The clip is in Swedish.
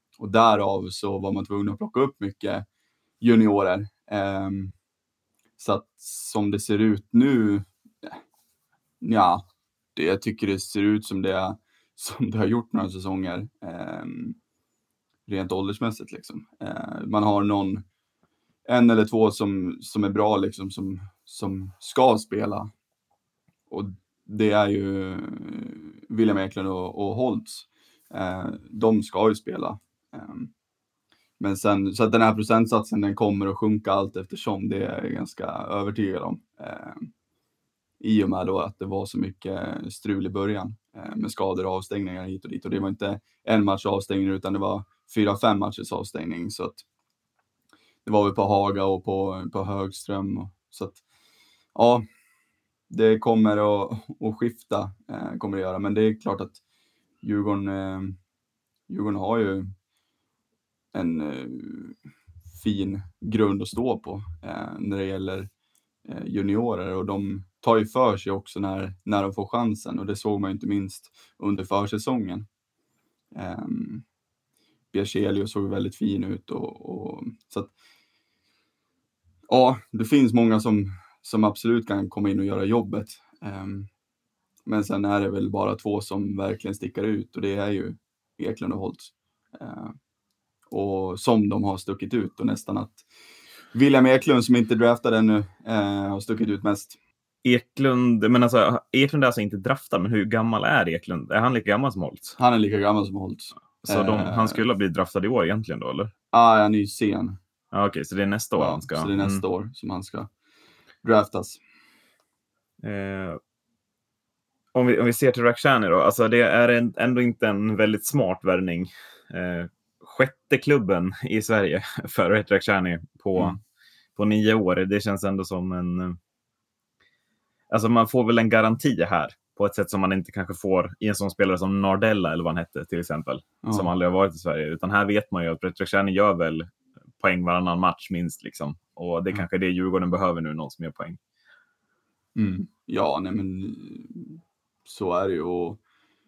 och därav så var man tvungen att plocka upp mycket juniorer. Ehm, så att som det ser ut nu, eh, ja, det jag tycker det ser ut som det, som det har gjort några säsonger. Eh, rent åldersmässigt liksom. Eh, man har någon, en eller två som, som är bra liksom, som, som ska spela. Och det är ju William Eklund och, och Holtz. Eh, de ska ju spela. Eh, men sen, så att den här procentsatsen den kommer att sjunka allt eftersom, det är jag ganska övertygad om. Eh, i och med då att det var så mycket strul i början eh, med skador och avstängningar hit och dit. Och det var inte en match avstängning utan det var fyra, fem matchers avstängning. Så att det var väl på Haga och på, på Högström. Och, så att ja, det kommer att, att skifta, eh, kommer det göra. Men det är klart att Djurgården, eh, Djurgården har ju en eh, fin grund att stå på eh, när det gäller eh, juniorer och de tar ju för sig också när, när de får chansen och det såg man ju inte minst under försäsongen. Ehm, um, Bjärselius såg väldigt fin ut och, och så att, ja, det finns många som, som absolut kan komma in och göra jobbet. Um, men sen är det väl bara två som verkligen sticker ut och det är ju Eklund och Holtz. Uh, ehm, och som de har stuckit ut och nästan att William Eklund som inte draftade ännu uh, har stuckit ut mest. Eklund, men alltså Eklund är alltså inte draftad, men hur gammal är Eklund? Är han lika gammal som Holtz? Han är lika gammal som Holtz. Så de, han skulle ha blivit draftad i år egentligen då, eller? Ja, ah, han är ju sen. Ah, Okej, okay, så det är nästa år ja, han ska... Så det är nästa mm. år som han ska draftas. Eh, om, vi, om vi ser till Rakhshani då, alltså det är en, ändå inte en väldigt smart värvning. Eh, sjätte klubben i Sverige för Rakhshani på, mm. på nio år. Det känns ändå som en... Alltså man får väl en garanti här på ett sätt som man inte kanske får i en sån spelare som Nardella eller vad han hette till exempel. Mm. Som aldrig har varit i Sverige. Utan här vet man ju att Red Rakhshani gör väl poäng varannan match minst. Liksom. Och det är mm. kanske är det Djurgården behöver nu, någon som gör poäng. Mm. Ja, nej men så är det ju. Och